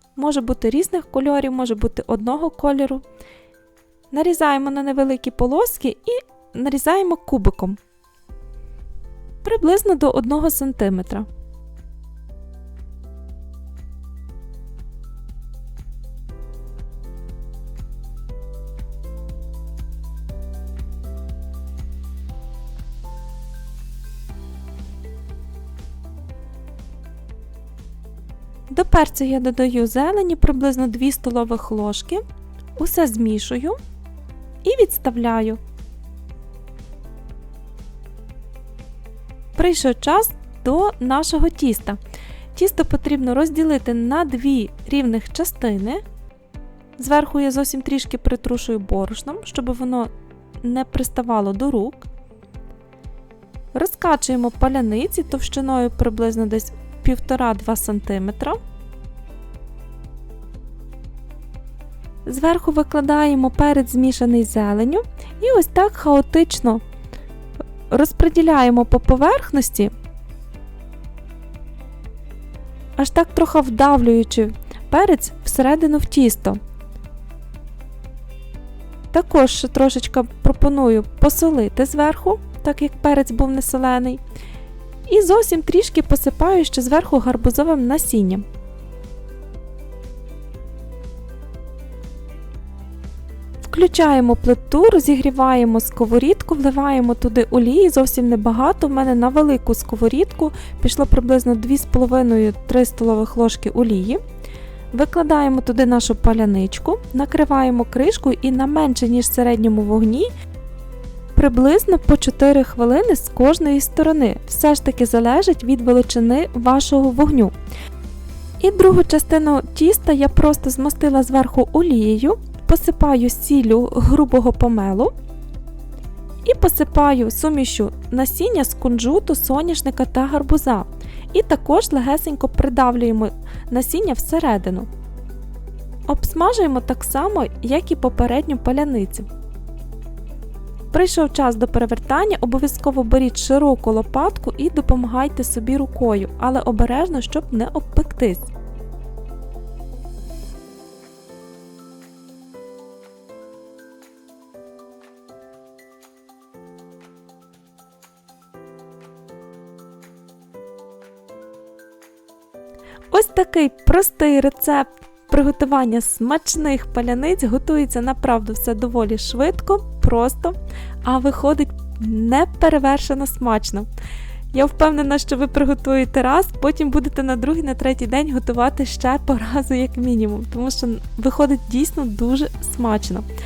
Може бути різних кольорів, може бути одного кольору. Нарізаємо на невеликі полоски і нарізаємо кубиком приблизно до 1 см. До перцю я додаю зелені приблизно 2 столових ложки, усе змішую і відставляю. Прийшов час до нашого тіста. Тісто потрібно розділити на дві рівних частини. Зверху я зовсім трішки притрушую борошном, щоб воно не приставало до рук. Розкачуємо паляниці товщиною приблизно десь 1,5-2 см. Зверху викладаємо перець змішаний зеленю і ось так хаотично розподіляємо по поверхності, аж так трохи вдавлюючи перець всередину в тісто. Також трошечки пропоную посолити зверху, так як перець був несолений. І зовсім трішки посипаю ще зверху гарбузовим насінням. Включаємо плиту, розігріваємо сковорідку, вливаємо туди олії, зовсім небагато. У мене на велику сковорідку пішло приблизно 2,5-3 столових ложки олії. Викладаємо туди нашу паляничку, накриваємо кришкою і на менше, ніж середньому вогні, приблизно по 4 хвилини з кожної сторони. Все ж таки залежить від величини вашого вогню. І другу частину тіста я просто змастила зверху олією посипаю сіллю грубого помелу і посипаю сумішу насіння з кунжуту, соняшника та гарбуза. І також легесенько придавлюємо насіння всередину. Обсмажуємо так само, як і попередню паляницю. Прийшов час до перевертання, обов'язково беріть широку лопатку і допомагайте собі рукою, але обережно, щоб не обпектись. Ось такий простий рецепт Приготування смачних паляниць готується направду все доволі швидко, просто, а виходить неперевершено смачно. Я впевнена, що ви приготуєте раз, потім будете на другий, на третій день готувати ще по разу, як мінімум, тому що виходить дійсно дуже смачно.